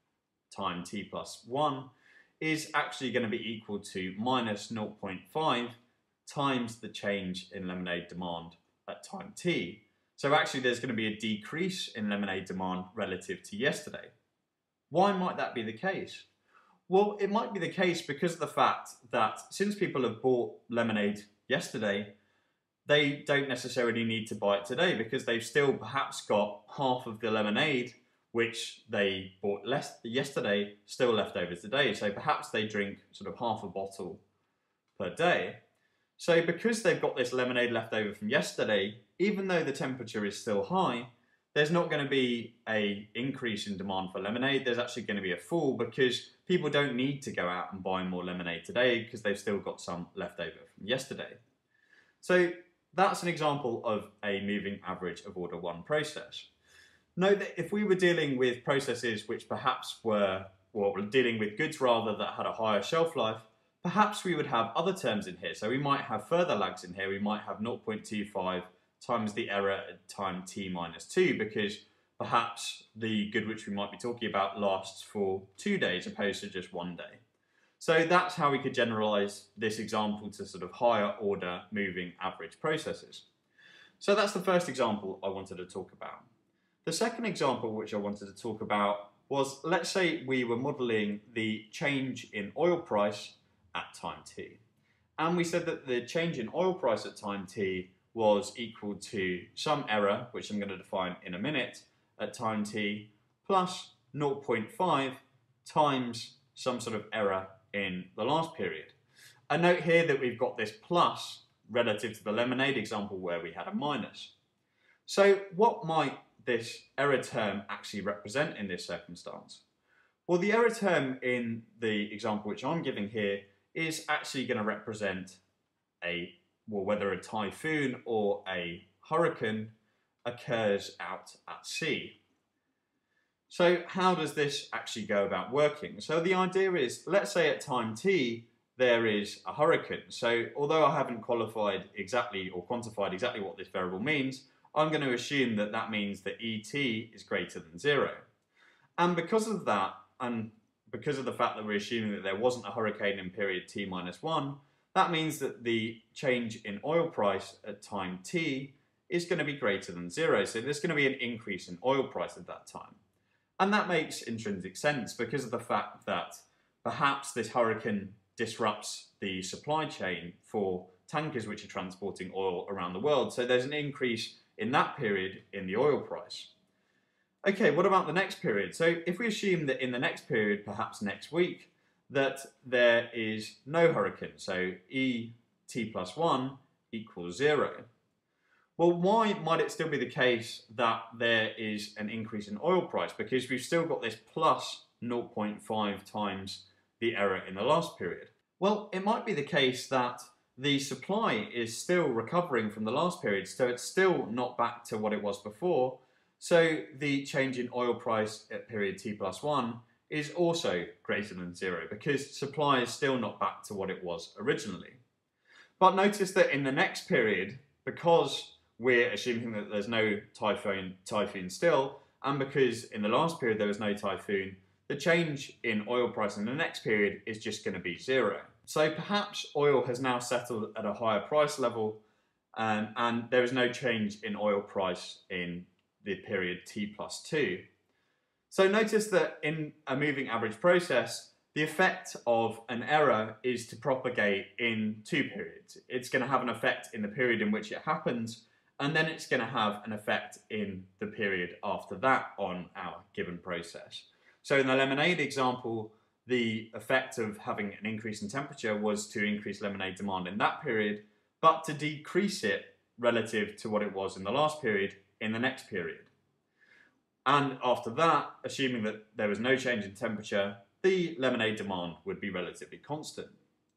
time t plus 1 is actually going to be equal to minus 0.5 times the change in lemonade demand at time t. So actually there's going to be a decrease in lemonade demand relative to yesterday. Why might that be the case? Well, it might be the case because of the fact that since people have bought lemonade yesterday, they don't necessarily need to buy it today because they've still perhaps got half of the lemonade which they bought less yesterday still left over today. So perhaps they drink sort of half a bottle per day. So because they've got this lemonade left over from yesterday, even though the temperature is still high, there's not going to be a increase in demand for lemonade. There's actually going to be a fall because people don't need to go out and buy more lemonade today because they've still got some left over from yesterday. So that's an example of a moving average of order one process. Note that if we were dealing with processes which perhaps were, or dealing with goods rather that had a higher shelf life, perhaps we would have other terms in here. So we might have further lags in here. We might have 0.25 times the error at time t minus 2 because perhaps the good which we might be talking about lasts for two days opposed to just one day. So that's how we could generalize this example to sort of higher order moving average processes. So that's the first example I wanted to talk about. The second example which I wanted to talk about was let's say we were modeling the change in oil price at time t. And we said that the change in oil price at time t was equal to some error, which I'm going to define in a minute, at time t, plus 0.5 times some sort of error in the last period. A note here that we've got this plus relative to the lemonade example where we had a minus. So what might this error term actually represent in this circumstance? Well, the error term in the example which I'm giving here is actually going to represent a, well, whether a typhoon or a hurricane occurs out at sea. So how does this actually go about working? So the idea is, let's say at time t, there is a hurricane. So although I haven't qualified exactly or quantified exactly what this variable means, I'm going to assume that that means that ET is greater than zero. And because of that, and because of the fact that we're assuming that there wasn't a hurricane in period T minus one, that means that the change in oil price at time T is going to be greater than zero. So there's going to be an increase in oil price at that time. And that makes intrinsic sense because of the fact that perhaps this hurricane disrupts the supply chain for tankers which are transporting oil around the world. So there's an increase in that period in the oil price. Okay, what about the next period? So if we assume that in the next period, perhaps next week, that there is no hurricane, so E t plus 1 equals 0. Well, why might it still be the case that there is an increase in oil price? Because we've still got this plus 0.5 times the error in the last period. Well, it might be the case that the supply is still recovering from the last period, so it's still not back to what it was before. So the change in oil price at period T plus 1 is also greater than zero because supply is still not back to what it was originally. But notice that in the next period, because we're assuming that there's no typhoon, typhoon still, and because in the last period there was no typhoon, the change in oil price in the next period is just going to be zero. So perhaps oil has now settled at a higher price level um, and there is no change in oil price in the period t plus 2. So notice that in a moving average process, the effect of an error is to propagate in two periods. It's going to have an effect in the period in which it happens, and then it's going to have an effect in the period after that on our given process. So in the lemonade example, the effect of having an increase in temperature was to increase lemonade demand in that period, but to decrease it relative to what it was in the last period in the next period. And after that, assuming that there was no change in temperature, the lemonade demand would be relatively constant.